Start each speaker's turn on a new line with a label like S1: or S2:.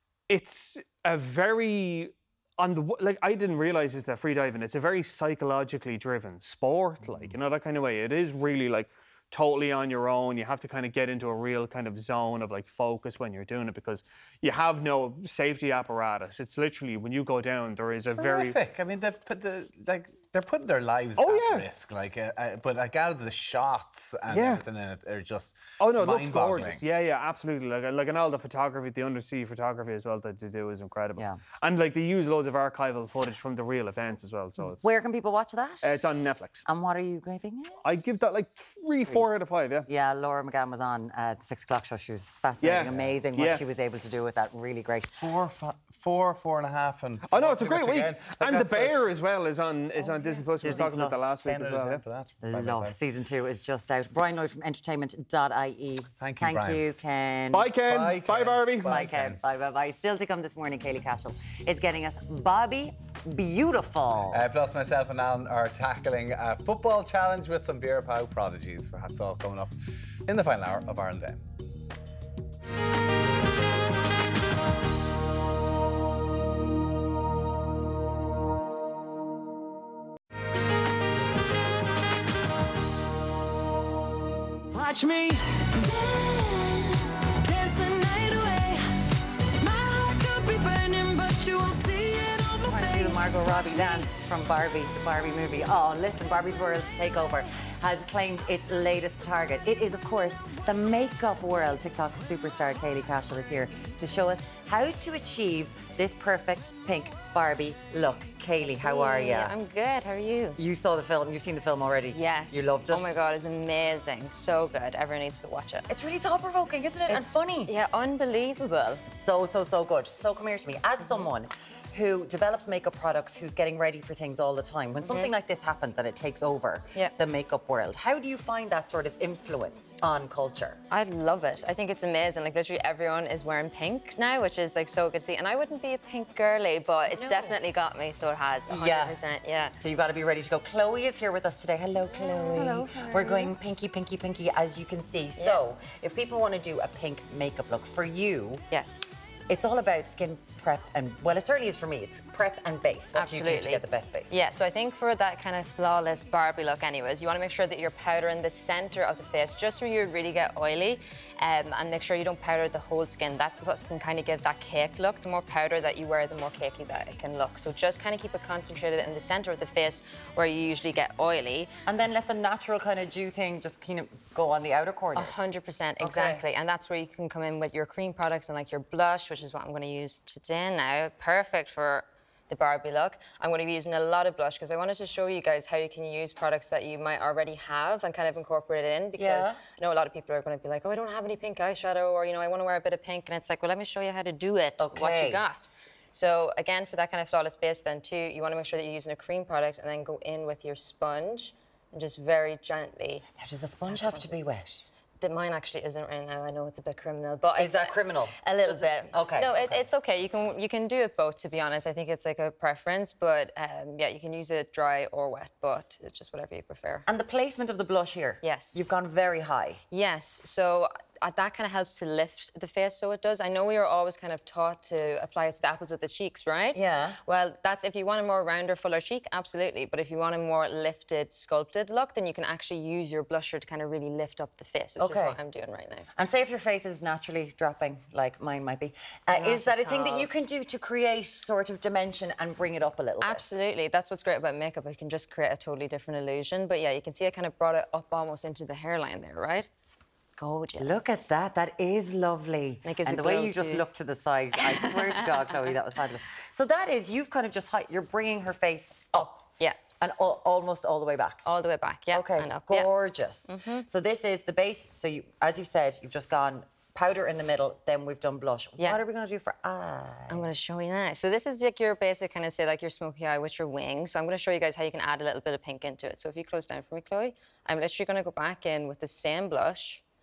S1: it's a very on the like I didn't realize is that free diving. It's a very psychologically driven sport, like you know that kind of way. It is really like totally on your own. You have to kind of get into a real kind of zone of like focus when you're doing it because you have no safety apparatus. It's literally when you go down, there is a very
S2: Terrific. I mean, they've put the like they're putting their lives
S1: Oh,
S2: at
S1: yeah.
S2: risk. Like, uh, uh, but I gather the shots and
S1: Yeah.
S2: everything in it are just
S1: Oh no, it looks gorgeous. Yeah, yeah, absolutely. Like like and all the photography, the undersea photography as well that they do is incredible.
S3: Yeah.
S1: And like they use loads of archival footage from the real events as well. So it's
S3: Where can people watch that?
S1: uh, it's on Netflix.
S3: And what are you giving it?
S1: I give that like three, four out of five. Yeah.
S3: Yeah, Laura McGann was on at six o'clock show. She was fascinating,
S1: Yeah.
S3: amazing what
S1: Yeah.
S3: she was able to do with that. Really great.
S2: Four, fi- four, four and a half, and
S1: I know
S2: four
S1: it's a great
S2: much
S1: week.
S2: Like,
S1: and the
S2: that's- that's
S1: Bear as well is on is on Disney Plus. We were
S3: Disney
S1: talking about that last week
S2: Ten
S1: as well. yeah.
S2: for that. Bye, bye,
S3: Love.
S2: bye.
S3: Season two is just out. Brian Lloyd from entertainment.ie.
S2: Thank you,
S3: Thank
S2: Brian.
S3: you, Ken.
S1: Bye, Ken.
S2: Bye,
S1: Bye,
S2: Ken.
S1: Barbie.
S3: Bye, Ken. Bye, bye, bye. Still to come this morning, Keilidh Cashell is getting us Bobby Beautiful.
S2: Uh, plus, myself and Alan are tackling a football challenge with some Vera Pauw prodigies. That's all coming up in the final hour of Ireland AM.
S4: Watch me
S3: Margot Robbie dance from Barbie, the Barbie movie. Oh, listen, Barbie's World Takeover has claimed its latest target. It is, of course, the makeup world. TikTok superstar Keilidh Cashell is here to show us how to achieve this perfect pink Barbie look. Keilidh, how are you?
S5: I'm good. How are you?
S3: You saw the film. You've seen the film already.
S5: Yes.
S3: You loved it.
S5: Oh my god, it's amazing. So good. Everyone needs to watch it.
S3: It's really thought-provoking, isn't it? and funny.
S5: Yeah, unbelievable.
S3: So, so, so good. So come here to me. As someone who develops makeup products, who's getting ready for things all the time. When something mm-hmm. like this happens and it takes over
S5: Yeah.
S3: the makeup world, how do you find that sort of influence on culture?
S5: I love it. I think it's amazing. Like literally everyone is wearing pink now, which is like so good to see. And I wouldn't be a pink girly, but it's
S3: No.
S5: definitely got me. So it has. 100%.
S3: Yeah.
S5: Yeah.
S3: So you've got to be ready to go. Chloe is here with us today. Hello, Chloe.
S5: Hello,
S3: We're going pinky, pinky, pinky, as you can see. So if people want to do a pink makeup look for you,
S5: yes,
S3: it's all about skin prep and well, it certainly is for me. It's prep and base. What do you do to
S5: Absolutely.
S3: get the best base?
S5: Yeah, so I think for that kind of flawless Barbie look, anyways, you want to make sure that you're powdering the center of the face just where you really get oily. Um, and make sure you don't powder the whole skin. That's what can kind of give that cake look. The more powder that you wear, the more cakey that it can look. So just kind of keep it concentrated in the center of the face where you usually get oily.
S3: And then let the natural kind of dew thing just kind of go on the outer
S5: A
S3: corners.
S5: hundred percent, exactly. And that's where you can come in with your cream products and like your blush, which is what I'm going to use today now. Perfect for the Barbie look. I'm going to be using a lot of blush because I wanted to show you guys how you can use products that you might already have and kind of incorporate it in because
S3: Yeah.
S5: I know a lot of people are going to be like, oh, I don't have any pink eyeshadow or, you know, I want to wear a bit of pink. And it's like, well, let me show you how to do it, what you got. So again, for that kind of flawless base then too, you want to make sure that you're using a cream product and then go in with your sponge and just very gently.
S3: Now, does the sponge have to be wet?
S5: That mine actually isn't right now. I know it's a bit criminal, but
S3: Is that criminal?
S5: A little bit.
S3: okay,
S5: No, it, it's okay. You can you can do it both. To be honest, I think it's like a preference, but um, yeah, you can use it dry or wet, but it's just whatever you prefer.
S3: And the placement of the blush here.
S5: Yes.
S3: You've gone very high.
S5: Yes, so that kind of helps to lift the face, so it does. I know we were always kind of taught to apply it to the apples of the cheeks, right?
S3: Yeah.
S5: Well, that's if you want a more rounder, fuller cheek, absolutely. But if you want a more lifted, sculpted look, then you can actually use your blusher to kind of really lift up the face, which
S3: Okay.
S5: is what I'm doing right now.
S3: And say if your face is naturally dropping, like mine might be, uh, is that a thing that you can do to create sort of dimension and bring it up a little bit?
S5: Absolutely. That's what's great about makeup. You can just create a totally different illusion. But yeah, you can see I kind of brought it up almost into the hairline there, right? Gorgeous.
S3: Look at that. That is lovely.
S5: And
S3: and the way you just
S5: too.
S3: look to the side, I swear to God, Chloe, that was fabulous. So that is, you've kind of just, you're bringing her face up.
S5: Yeah.
S3: And al- almost all the way back.
S5: All the way back, yeah.
S3: Okay,
S5: and up, yeah.
S3: gorgeous.
S5: Mhm.
S3: So this is the base. So you, as you said, you've just gone powder in the middle, then we've done blush.
S5: Yeah.
S3: What are we going to do for eye?
S5: I'm going to show you now. So this is like your basic kind of say like your smoky eye with your wing. So I'm going to show you guys how you can add a little bit of pink into it. So if you close down for me, Chloe, I'm literally going to go back in with the same blush.